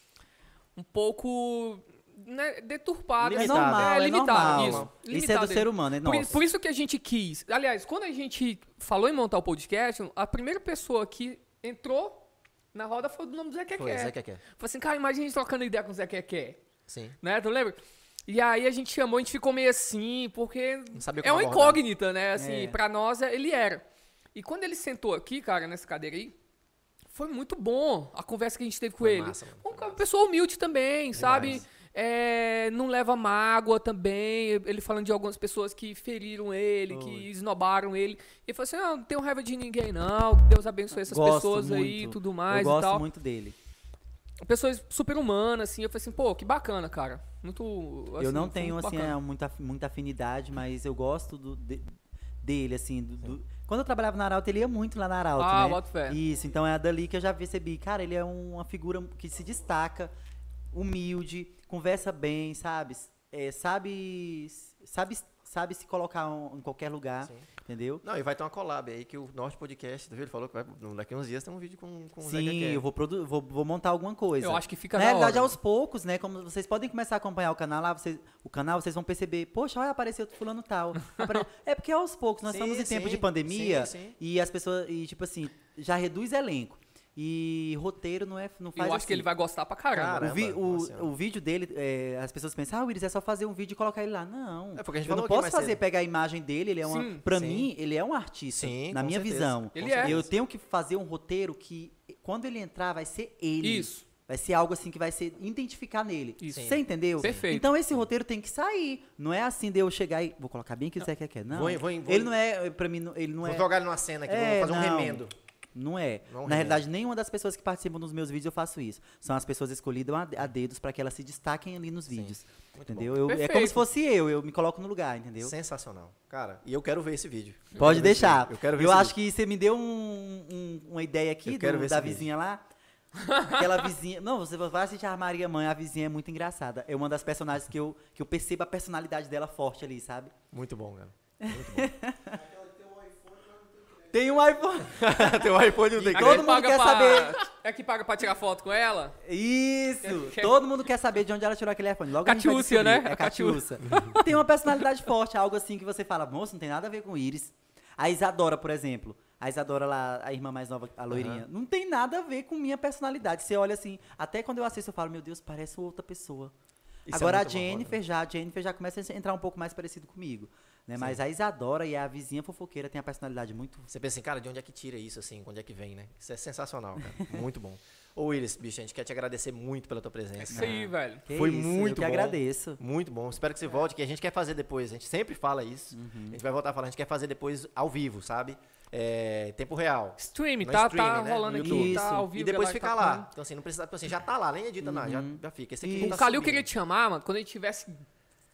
um pouco né, deturpada. É Limitada. normal, é, normal. Isso, Isso é do limitado. ser humano, é Por, nosso. por isso que a gente quis. Aliás, quando a gente falou em montar o podcast, a primeira pessoa que entrou na roda foi do nome do Zé Keké. Foi, Zé Keké. Falei assim, cara, imagina a gente trocando ideia com o Zé Keké. é Sim. Né, tu lembra? E aí a gente chamou, a gente ficou meio assim, porque sabia é como uma abordar. incógnita, né? Assim, É. pra nós é- ele era. E quando ele sentou aqui, cara, nessa cadeira aí, foi muito bom a conversa que a gente teve com Foi ele. massa, mano, foi uma pessoa humilde também, sabe? É, não leva mágoa também. Ele falando de algumas pessoas que feriram ele, que esnobaram ele. Ele falou assim: não, não tenho raiva de ninguém, não. Que Deus abençoe essas Gosto pessoas aí e muito. tudo mais Eu e gosto tal muito dele. pessoas super humanas, assim. Eu falei assim, pô, que bacana, cara. Muito. eu assim, não foi tenho, muito assim, bacana. é, muita, muita afinidade, mas eu gosto do, de- dele, assim. do- do- Quando eu trabalhava na Arauto, ele ia muito lá na Arauto, Ah, né? boto fé. Isso, então é dali que eu já percebi. Cara, ele é uma figura que se destaca, humilde, conversa bem, sabe? É, sabe, sabe, sabe se colocar um- em qualquer lugar, entendeu? Não, e vai ter uma collab aí que o Norte Podcast, tu viu? Ele falou que vai, daqui a uns dias tem um vídeo com, com o Zé Sim, Keké. eu vou, produ- vou, vou montar alguma coisa. Eu acho que fica Na da realidade, hora. é aos poucos, né? Como vocês podem começar a acompanhar o canal lá, vocês, o canal, vocês vão perceber, poxa, olha, apareceu fulano tal. Apare- é porque aos poucos, nós Sim, estamos em tempo sim, de pandemia sim, sim. e as pessoas. E tipo assim, já reduz elenco. E roteiro não é. Não Eu faz acho assim. que ele vai gostar pra caramba. Cara, O, vi- Caramba, o- nossa. o vídeo dele, é, as pessoas pensam, ah, Willis, é só fazer um vídeo e colocar ele lá. Não. É, porque a gente falou eu não aqui posso mais fazer, cedo. pegar a imagem dele, ele é uma. Sim, pra sim. mim, ele é um artista. Sim, na com minha certeza, visão. com Ele certeza. é. Eu tenho que fazer um roteiro que, quando ele entrar, vai ser ele. Isso. Vai ser algo assim que vai ser identificar nele. Isso. Você entendeu? Perfeito. Então esse roteiro tem que sair. Não é assim de eu chegar e. Vou colocar bem o que o Zé quer. quer. Não. Vou- vou- vou- Ele não é. Pra mim, não- ele não Vou é. jogar ele numa cena aqui, É, vou fazer um não. remendo. Não é. Não Na é. realidade, nenhuma das pessoas que participam dos meus vídeos eu faço isso. São as pessoas escolhidas a- a dedos para que elas se destaquem ali nos vídeos. Entendeu? Eu- é Perfeito. como se fosse eu, eu me coloco no lugar, entendeu? Sensacional. Cara, e eu quero ver esse vídeo. Eu quero ver Pode esse deixar. vídeo. Eu quero ver eu esse acho que você me deu um- um- uma ideia aqui Eu quero do- ver da esse vídeo. vizinha lá. Aquela vizinha. Não, você vai assistir a Maria Mãe, a vizinha é muito engraçada. É uma das personagens que eu, que eu percebo a personalidade dela forte ali, sabe? Muito bom, cara. Aquela que tem um iPhone, mas não tem crédito. Tem um iPhone. Tem um iPhone não tem Todo crédito. mundo quer saber. É que paga pra tirar foto com ela? Isso! Quer- Todo mundo quer saber de onde ela tirou aquele iPhone. Logo a gente vai Catiúcia, descobrir. né? É A catiúcia. Catiúcia. tem uma personalidade forte, algo assim que você fala, moço, não tem nada a ver com Iris. A Isadora, por exemplo. A Isadora lá, a irmã mais nova, a loirinha. Não tem nada a ver com minha personalidade. Você olha assim, até quando eu assisto, eu falo, meu Deus, parece outra pessoa. Isso é Agora a muito bom, Jennifer já, a Jennifer já começa a entrar um pouco mais parecido comigo. Né? Mas a Isadora e a vizinha fofoqueira tem a personalidade muito. Você pensa assim, cara, de onde é que tira isso, assim? Onde é que vem, né? Isso é sensacional, cara. Muito bom. Ô, Iris, bicho, a gente quer te agradecer muito pela tua É presença. isso aí, velho. Que Foi isso, muito eu que bom. agradeço. Muito bom. Espero que você volte, que a gente quer fazer depois. A gente sempre fala isso. Uhum. A gente vai voltar a falar. A gente quer fazer depois ao vivo, sabe? É, tempo real. Stream, No tá, tá streaming, né? rolando No aqui, YouTube. tá ao E vivo. depois galera, fica tá lá. falando. Então, assim, não precisa. tipo Assim, já tá lá, nem edita, não. Uhum. Já, já fica. Esse aqui O tá Calil subindo. queria te chamar, mano, quando ele tivesse